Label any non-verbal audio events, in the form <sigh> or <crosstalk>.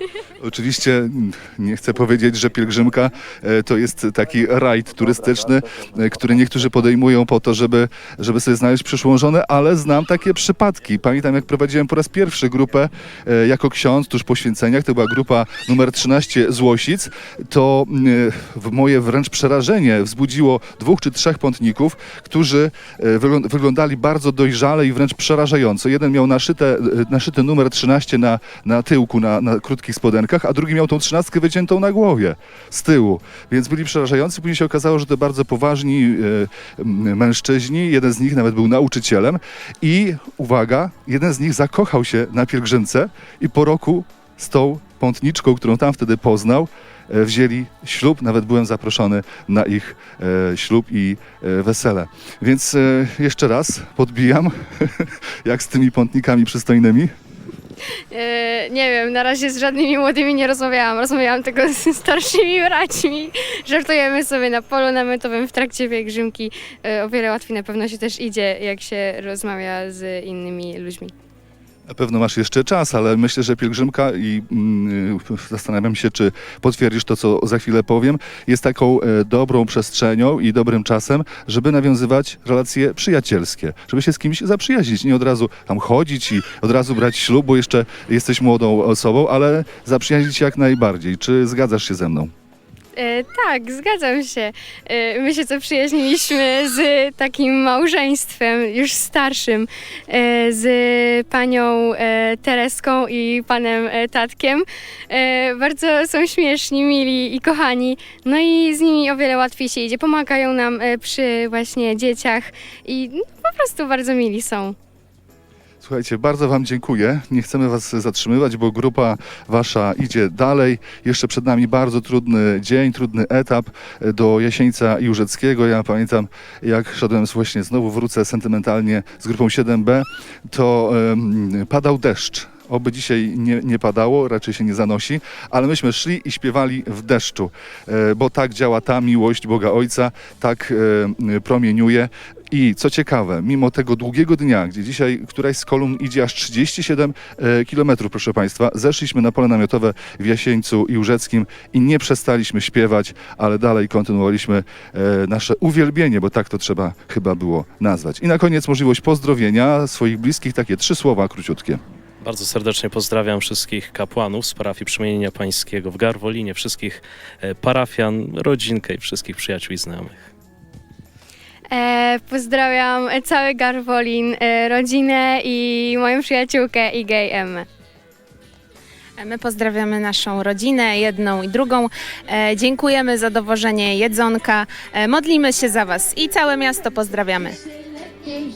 Oczywiście nie chcę powiedzieć, że pielgrzymka e, to jest taki rajd turystyczny, e, który niektórzy podejmują po to, żeby, żeby sobie znaleźć przyszłą żonę, ale znam takie przypadki. Pamiętam, jak prowadziłem po raz pierwszy grupę e, jako ksiądz tuż po święceniach, to była grupa numer 13 z Łosic, to moje wręcz przerażenie wzbudziło dwóch czy trzech pątników, którzy wyglą- wyglądali bardzo dojrzale i wręcz przerażająco. Jeden miał naszyte, e, naszyty numer 13 na, na tyłku, na, na krótkich spodenkach, a drugi miał tą trzynastkę wyciętą na głowie, z tyłu. Więc byli przerażający. Później się okazało, że to bardzo poważni e, mężczyźni. Jeden z nich nawet był nauczycielem. I uwaga, jeden z nich zakochał się na pielgrzymce i po roku z tą pątniczką, którą tam wtedy poznał, wzięli ślub. Nawet byłem zaproszony na ich e, ślub i e, wesele. Więc e, jeszcze raz podbijam, <laughs> jak z tymi pątnikami przystojnymi. E, nie wiem, na razie z żadnymi młodymi nie rozmawiałam. Rozmawiałam tylko <laughs> z starszymi braćmi. Żartujemy sobie na polu namiotowym w trakcie pielgrzymki. E, o wiele łatwiej na pewno się też idzie, jak się rozmawia z innymi ludźmi. Na pewno masz jeszcze czas, ale myślę, że pielgrzymka i mm, zastanawiam się, czy potwierdzisz to, co za chwilę powiem, jest taką e, dobrą przestrzenią i dobrym czasem, żeby nawiązywać relacje przyjacielskie, żeby się z kimś zaprzyjaźnić, nie od razu tam chodzić i od razu brać ślub, bo jeszcze jesteś młodą osobą, ale zaprzyjaźnić się jak najbardziej. Czy zgadzasz się ze mną? E, tak, zgadzam się. E, my się zaprzyjaźniliśmy z takim małżeństwem, już starszym, e, z panią e, Tereską i panem e, Tatkiem. E, bardzo są śmieszni, mili i kochani. No i z nimi o wiele łatwiej się idzie. Pomagają nam e, przy właśnie dzieciach i no, po prostu bardzo mili są. Słuchajcie, bardzo Wam dziękuję. Nie chcemy Was zatrzymywać, bo grupa Wasza idzie dalej. Jeszcze przed nami bardzo trudny dzień, trudny etap do Jasieńca Jurzeckiego. Ja pamiętam, jak szedłem właśnie, znowu wrócę sentymentalnie z grupą 7B, to em, padał deszcz. Oby dzisiaj nie, nie padało, raczej się nie zanosi, ale myśmy szli i śpiewali w deszczu, e, bo tak działa ta miłość Boga Ojca, tak e, promieniuje. I co ciekawe, mimo tego długiego dnia, gdzie dzisiaj któraś z kolumn idzie aż 37 e, kilometrów, proszę Państwa, zeszliśmy na pole namiotowe w Jasieńcu i Łóżeckim i nie przestaliśmy śpiewać, ale dalej kontynuowaliśmy e, nasze uwielbienie, bo tak to trzeba chyba było nazwać. I na koniec możliwość pozdrowienia swoich bliskich, takie trzy słowa króciutkie. Bardzo serdecznie pozdrawiam wszystkich kapłanów z parafii Przemienienia Pańskiego w Garwolinie, wszystkich e, parafian, rodzinkę i wszystkich przyjaciół i znajomych. E, pozdrawiam cały Garwolin, e, rodzinę i moją przyjaciółkę Igę i Emmę. My pozdrawiamy naszą rodzinę, jedną i drugą. E, dziękujemy za dowożenie jedzonka. E, modlimy się za Was i całe miasto pozdrawiamy.